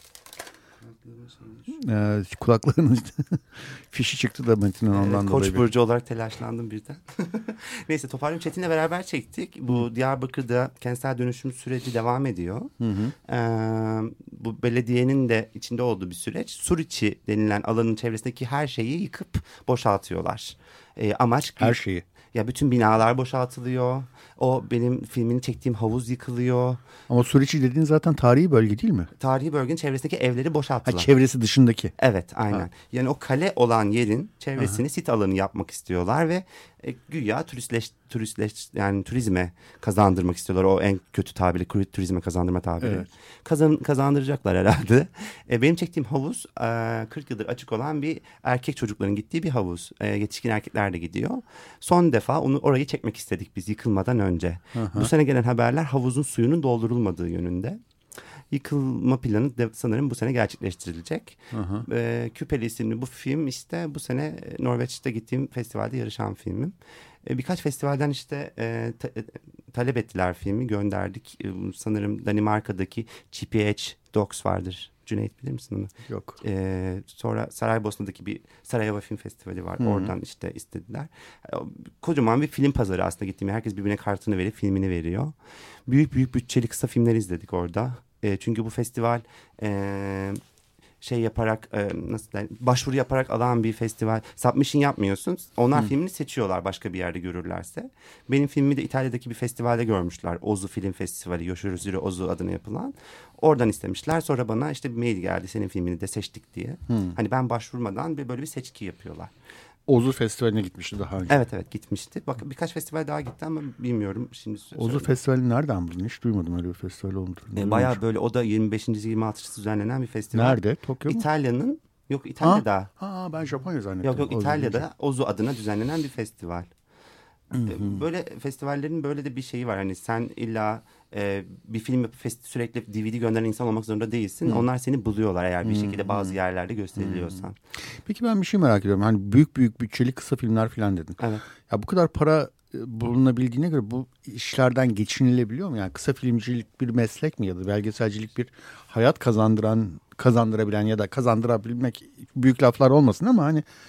e, kulaklarınız fişi çıktı da Metin'in ondan Koç dolayı. bir- burcu olarak telaşlandım birden. Neyse toparlayayım Çetin'le beraber çektik. Bu Diyarbakır'da kentsel dönüşüm süreci devam ediyor. Ee, bu belediyenin de içinde olduğu bir süreç. Suriçi denilen alanın çevresindeki her şeyi yıkıp boşaltıyorlar. Ee, amaç Her şeyi. Ya bütün binalar boşaltılıyor. O benim filmini çektiğim havuz yıkılıyor. Ama Suriçi dediğin zaten tarihi bölge değil mi? Tarihi bölgenin çevresindeki evleri Ha, boşalttılar. çevresi dışındaki. Evet aynen. Yani o kale olan yerin çevresini sit alanı yapmak istiyorlar ve e, güya turistleş, turistleş yani turizme kazandırmak istiyorlar. O en kötü tabiri turizme kazandırma tabiri. Evet. Kazan, kazandıracaklar herhalde. E, benim çektiğim havuz e, 40 yıldır açık olan bir erkek çocukların gittiği bir havuz. E, yetişkin erkekler de gidiyor. Son defa onu orayı çekmek istedik biz yıkılmadan önce. Bu sene gelen haberler havuzun suyunun doldurulmadığı yönünde. Yıkılma planı de sanırım bu sene gerçekleştirilecek. Hı. E, Küpeli isimli bu film işte bu sene e, Norveç'te gittiğim festivalde yarışan filmim. E, birkaç festivalden işte e, ta, e, talep ettiler filmi gönderdik. E, sanırım Danimarka'daki GPH Docs vardır. Cüneyt bilir misin onu? Yok. E, sonra Saraybosna'daki bir Sarayova Film Festivali var. Hı hı. Oradan işte istediler. Kocaman bir film pazarı aslında gittiğim. Herkes birbirine kartını verip filmini veriyor. Büyük büyük bütçeli kısa filmler izledik orada. E, çünkü bu festival e, şey yaparak e, nasıl der, başvuru yaparak alan bir festival. Submission yapmıyorsun. Onlar Hı. filmini seçiyorlar başka bir yerde görürlerse. Benim filmimi de İtalya'daki bir festivalde görmüşler. Ozu Film Festivali, Yoshirozuru Ozu adına yapılan. Oradan istemişler. Sonra bana işte bir mail geldi senin filmini de seçtik diye. Hı. Hani ben başvurmadan bir böyle bir seçki yapıyorlar. Ozu Festivali'ne gitmişti daha önce. Evet evet gitmişti. Bak birkaç festival daha gitti ama bilmiyorum şimdi. Ozu söyleyeyim. Festivali nereden buldun? Hiç duymadım öyle bir festival olduğunu. E, bayağı böyle o da 25. 26. düzenlenen bir festival. Nerede? Tokyo mu? İtalya'nın yok İtalya'da. Ha ben Japonya zannettim. Yok yok İtalya'da Ozu adına düzenlenen bir festival. Böyle festivallerin böyle de bir şeyi var. Hani sen illa e, bir film yapıp fest- sürekli DVD gönderen insan olmak zorunda değilsin. Hı. Onlar seni buluyorlar eğer bir şekilde bazı yerlerde gösteriliyorsan. Peki ben bir şey merak ediyorum. Hani büyük büyük bütçeli kısa filmler falan dedin. Evet. Ya bu kadar para bulunabildiğine göre bu işlerden geçinilebiliyor mu? Yani kısa filmcilik bir meslek mi ya da belgeselcilik bir hayat kazandıran, kazandırabilen ya da kazandırabilmek büyük laflar olmasın ama hani